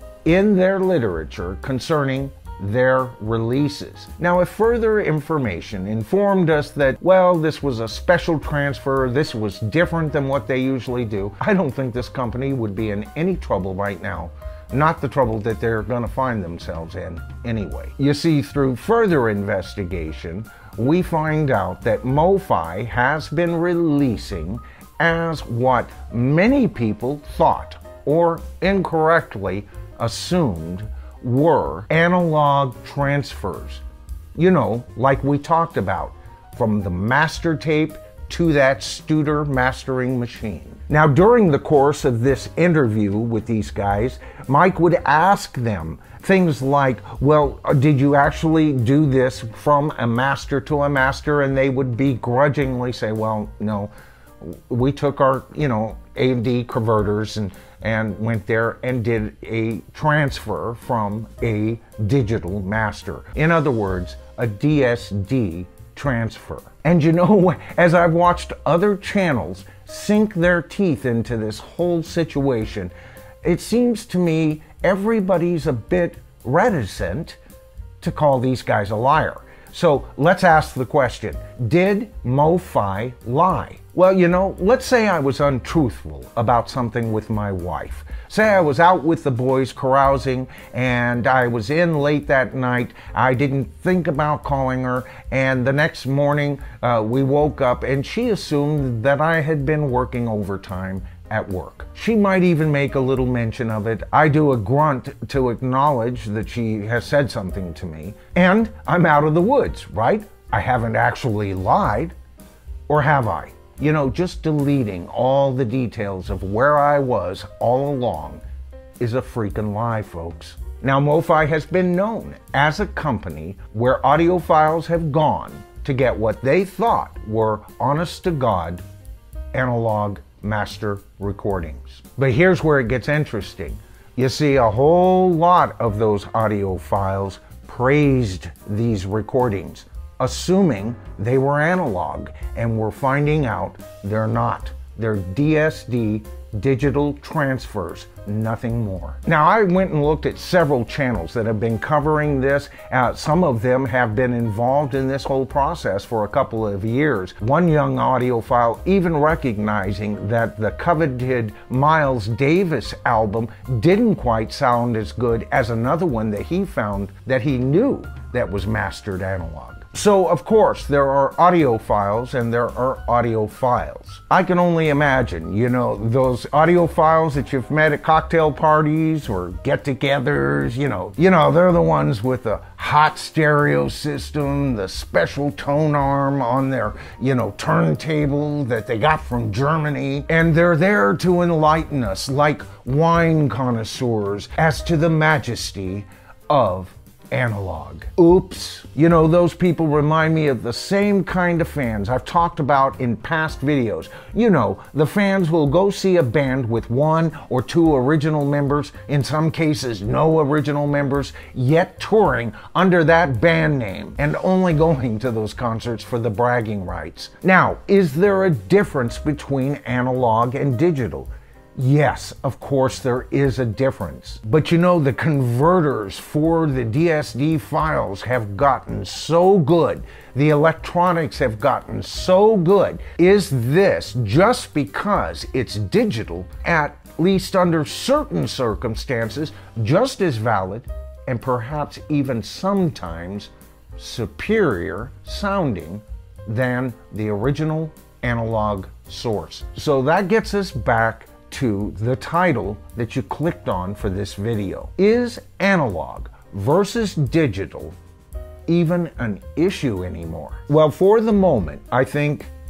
in their literature concerning their releases. Now, if further information informed us that, well, this was a special transfer, this was different than what they usually do, I don't think this company would be in any trouble right now. Not the trouble that they're going to find themselves in anyway. You see, through further investigation, we find out that MoFi has been releasing as what many people thought, or incorrectly assumed were analog transfers. You know, like we talked about, from the master tape to that Studer mastering machine. Now, during the course of this interview with these guys, Mike would ask them things like, Well, did you actually do this from a master to a master? And they would begrudgingly say, Well, no, we took our, you know, AMD converters and and went there and did a transfer from a digital master. In other words, a DSD transfer. And you know, as I've watched other channels sink their teeth into this whole situation, it seems to me everybody's a bit reticent to call these guys a liar. So let's ask the question Did MoFi lie? Well, you know, let's say I was untruthful about something with my wife. Say I was out with the boys carousing and I was in late that night. I didn't think about calling her, and the next morning uh, we woke up and she assumed that I had been working overtime at work. She might even make a little mention of it. I do a grunt to acknowledge that she has said something to me, and I'm out of the woods, right? I haven't actually lied. Or have I? You know, just deleting all the details of where I was all along is a freaking lie, folks. Now, MoFi has been known as a company where audiophiles have gone to get what they thought were honest to God analog master recordings. But here's where it gets interesting. You see, a whole lot of those audiophiles praised these recordings, assuming they were analog, and we're finding out they're not. They're DSD digital transfers, nothing more. Now, I went and looked at several channels that have been covering this. Uh, some of them have been involved in this whole process for a couple of years. One young audiophile even recognizing that the coveted Miles Davis album didn't quite sound as good as another one that he found that he knew that was mastered analog. So, of course, there are audiophiles and there are audiophiles. I can only imagine, you know, those audiophiles that you've met at cocktail parties or get togethers, you know, you know, they're the ones with the hot stereo system, the special tone arm on their, you know, turntable that they got from Germany. And they're there to enlighten us like wine connoisseurs as to the majesty of analog. Oops. You know, those people remind me of the same kind of fans I've talked about in past videos. You know, the fans will go see a band with one or two original members, in some cases no original members, yet touring under that band name and only going to those concerts for the bragging rights. Now, is there a difference between analog and digital? Yes, of course, there is a difference. But you know, the converters for the DSD files have gotten so good. The electronics have gotten so good. Is this just because it's digital, at least under certain circumstances, just as valid and perhaps even sometimes superior sounding than the original analog source? So that gets us back to the title that you clicked on for this video. Is analog versus digital even an issue anymore? Well, for the moment, I think